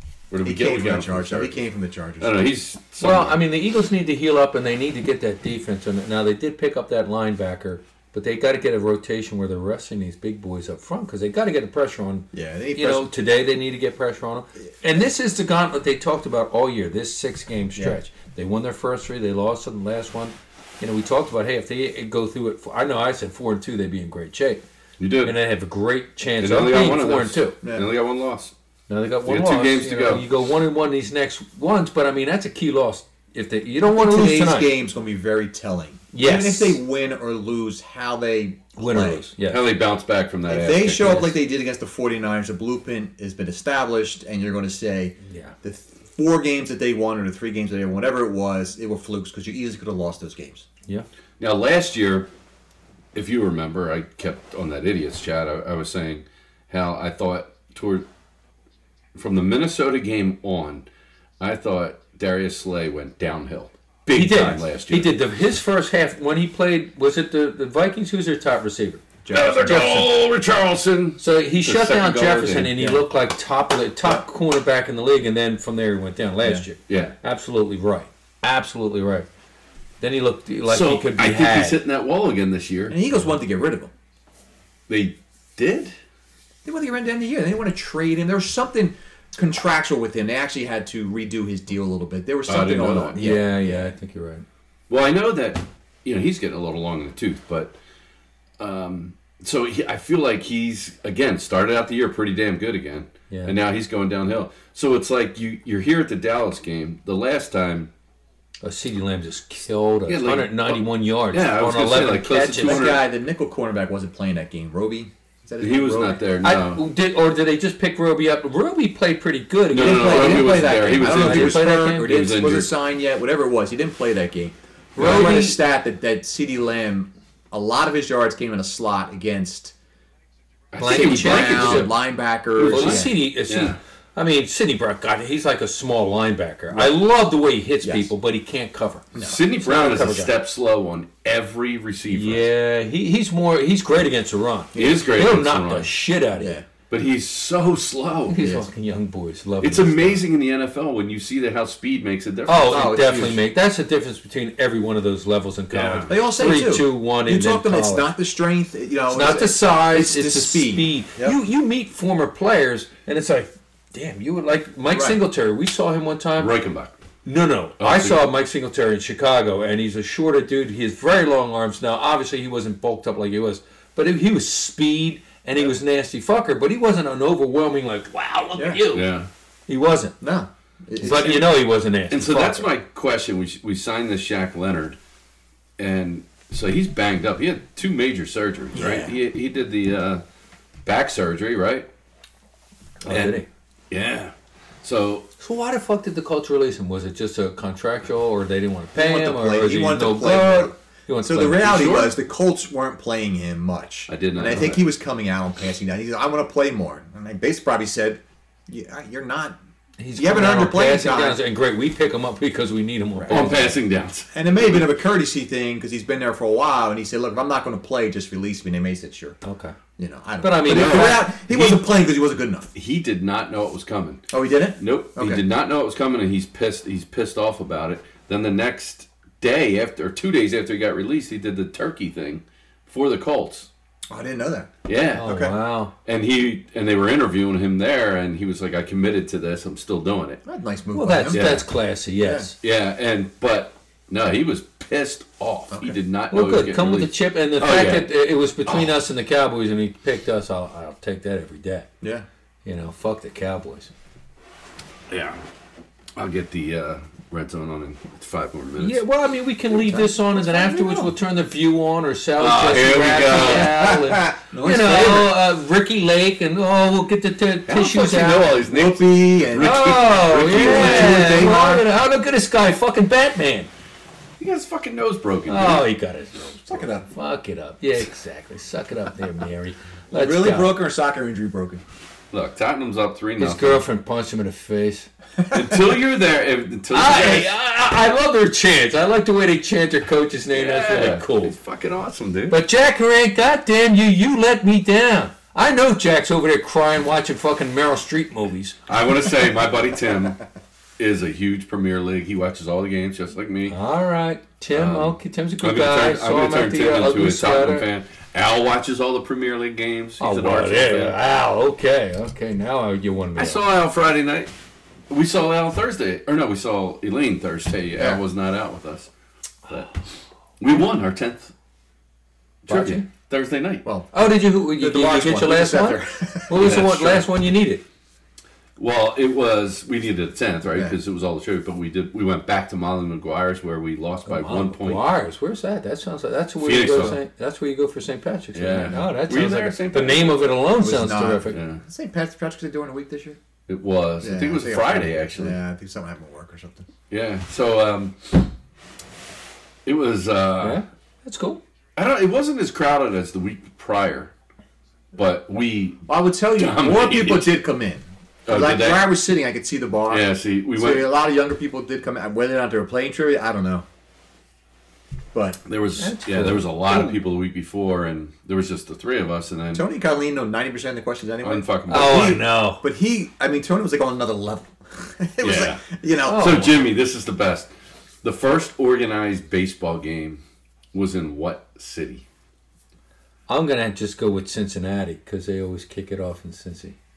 Or did He we get came we from got the him from the Chargers. He Chargers? came from the Chargers. I don't know. He's Well, somewhere. I mean, the Eagles need to heal up, and they need to get that defense. And now they did pick up that linebacker, but they got to get a rotation where they're resting these big boys up front because they got to get a pressure on. Yeah, they need you know, pressure. today they need to get pressure on them. And this is the gauntlet they talked about all year. This six-game stretch, they won their first three, they lost in the last one. You know, we talked about hey, if they go through it, I know I said four and two, they'd be in great shape, you did. and they have a great They chance of only got being one of four those. and two. They only got one loss. Now they got They one got two loss, games you to know, go. You go one and one these next ones, but I mean that's a key loss. If they, you don't want to lose Today's tonight, game's going to be very telling. Yes. Even if they win or lose, how they win or play. lose. Yeah. How they bounce back from that. If ass they kick. show up yes. like they did against the 49ers, the blueprint has been established, and you're going to say Yeah. the th- four games that they won or the three games that they won, whatever it was, it were flukes because you easily could have lost those games. Yeah. Now, last year, if you remember, I kept on that idiots chat. I, I was saying how I thought toward from the Minnesota game on, I thought Darius Slay went downhill big He did. time last year. He did the, his first half when he played. Was it the, the Vikings? Who's their top receiver? Another goal, Richarlison. So he shut second down goal Jefferson, of the- and he yeah. looked like top of the top cornerback in the league. And then from there, he went down last Yeah. year. Yeah, Absolutely right. Absolutely right. Then he looked like so he could be I think had. he's hitting that wall again this year. And Eagles wanted to get rid of him. They did. They wanted to get rid of him the year. They didn't want to trade him. There was something contractual with him. They actually had to redo his deal a little bit. There was Oh, I something didn't know that. going on. yeah, yeah, I think you're right. Well, I know that you know he's getting a little long in the tooth, but um, so he, I feel like he's again started out the year pretty damn good again, Yeah. and now he's going downhill. So it's like you you're here at the Dallas game. The last time, Oh, CeeDee Lamb just killed us. Yeah, like- 191 yards Yeah, I was on gonna say, 11 like, close to catches. That 200. guy, the nickel cornerback, wasn't playing that game. Roby? Is that his he name? was Roby? not there. No, I, did, or did they just pick Roby up? Roby played pretty good. No, again. no, no, Roby didn't wasn't that there. He game. was I don't know if he injured. was Did he play that hurt game? or He was didn't, was not injured. signed yet. Whatever it was, he didn't play that game. I Roby- read a stat that that C.D. Lamb, a lot of his yards came in a slot against I think he was Blankenship. Blankenship. down, Well, linebackers. Yeah. CD, uh, CD Yeah. I mean, Sidney Brock, God, he's like a small linebacker. I love the way he hits Yes. people, but he can't cover. Sidney Brown is a cover guy. step slow on every receiver. Yeah, he, he's more. He's great against the run. He is great He'll against the knock run. the shit out of Yeah. you. but he's so slow. These fucking young boys love. It's him. amazing in the NFL when you see that how speed makes a difference. Oh, Oh, it it's definitely huge. make that's the difference between every one of those levels in college. Yeah. They all say three, too. two, one. You and talk to then them. It's college. not the strength. You know, It's not the size, it's, the, speed. Yep. You you meet former players, and it's like, damn, you would like Mike Right. Singletary. We saw him one time. Reichenbach. No, no, I dude. saw Mike Singletary in Chicago, and he's a shorter dude. He has very long arms now. Obviously, he wasn't bulked up like he was, but he- he was speed and he was nasty fucker. But he wasn't an overwhelming like, wow, look at Yeah. you. Yeah. He wasn't. No, It- it's- But you know he wasn't nasty. And so that's fucker. my question. We, we signed this Shaq Leonard, and so he's banged up. He had two major surgeries, right? Yeah. He, he did the uh, back surgery, right? Oh, did he? Yeah. So So why the fuck did the Colts release him? Was it just a contractual, or they didn't want to pay wanted to him, or play- was he he wanted to no play good? more. He wanted to So play the more. reality sure? was the Colts weren't playing him much. I did not and I know think that. he was coming out on passing down. He said, "I want to play more." And they basically probably said, "Yeah, "You're not." He's You haven't coming out earned on your playing passing time. downs, and great, we pick him up because we need him. on Oh, on passing passing. downs. And it may have been of a courtesy thing because he's been there for a while. And he said, "Look, if I'm not going to play, just release me." And they may said, "Sure." Okay. You know, I don't. But know. I mean, the no. reality- he, He- wasn't playing because he wasn't good enough. He did not know it was coming. Oh, he didn't. Nope. He Okay. did not know it was coming, and he's pissed. He's pissed off about it. Then the next day, after or two days after he got released, he did the turkey thing for the Colts. Oh, I didn't know that. Yeah. Oh Okay. wow. And he and they were interviewing him there, and he was like, "I committed to this. I'm still doing it." That's a nice move. Well, by that's him. Yeah. that's classy. Yes. Yeah. And but no, he was pissed off. He did not know. Well, he was good. getting Come with the released. chip, and the Oh, fact yeah. Oh. that it was between us and the Cowboys, and he picked us. I'll, I'll take that every day. yeah. You know, fuck the Cowboys. Yeah. I'll get the uh, red zone on in five more minutes. Yeah, well, I mean, we can leave this on, and then afterwards we'll turn the view on, or Sally Ah, Jesse here we Raphael, and, No, you it's know, favorite. uh, Ricky Lake, and oh, we'll get the t- tissues you out. know all these names. Whoopi and Oh, Ricky Lake, yeah. Julie Well, Daymar. look at- oh, look at this guy, fucking Batman. He got his fucking nose broken. dude. Oh, he got it. suck it up. Fuck it up. Yeah, exactly. Suck it up there, Mary. Let's really go. broken or soccer injury broken? Look, Tottenham's up three His nothing. girlfriend punched him in the face. until you're there. if- Until you're I, there, I, I love their chants. I like the way they chant their coach's name. That's really cool. It's fucking awesome, dude. But Jack Horan, goddamn you, you let me down. I know Jack's over there crying, watching fucking Meryl Streep movies. I want to say my buddy Tim is a huge Premier League. He watches all the games just like me. All right, Tim. okay, Tim's a I'm gonna good guy. turn, I'm Saw gonna him at turn the Tim uh, into ugly a Tottenham scatter. fan. Al watches all the Premier League games. He's Oh, an wow, Arsenal yeah. fan. Wow, okay, okay. Now you won me. I saw Al Friday night. We saw Al Thursday, or no, we saw Elaine Thursday. Yeah. Al was not out with us, but we won our tenth trivia Watching? Thursday night. Well, Oh, did you, who- did the you large get one. your We last just sat one? there. What was Yeah, the one, sure. last one you needed? Well, it was we needed a tenth, right? Yeah. Because it was all the trivia. But we did. We went back to Molly McGuire's where we lost by one point. Wires. Where's that? That sounds like that's where Phoenix, you go. though. Saint, that's where you go for St. Patrick's. Yeah. right? Oh, that Were you sounds there like at St. the Patrick's? name of it alone sounds not. terrific. Yeah, St. Patrick's Patrick's Day during the week this year? it was. I think it was Friday actually. Yeah. Yeah, I think something happened at work or something. So um, it was. Uh, Yeah, that's cool. I don't. It wasn't as crowded as the week prior, but we. I would tell you, Dominated. more people did come in. Oh, like did they? where I was sitting, I could see the bar. Yeah. See, we so went. a lot of younger people did come in. Whether or not they were playing trivia, I don't know. But There was That's yeah, cool. there was a lot of people the week before, and there was just the three of us, and then Tony Colleen know 90% of the questions anyway. unfucking. Oh, I he- know. But he, I mean, Tony was like on another level. it was Yeah. Oh, like, you know, so Jimmy, this is the best. The first organized baseball game was in what city? I'm gonna just go with Cincinnati because they always kick it off in Cincy.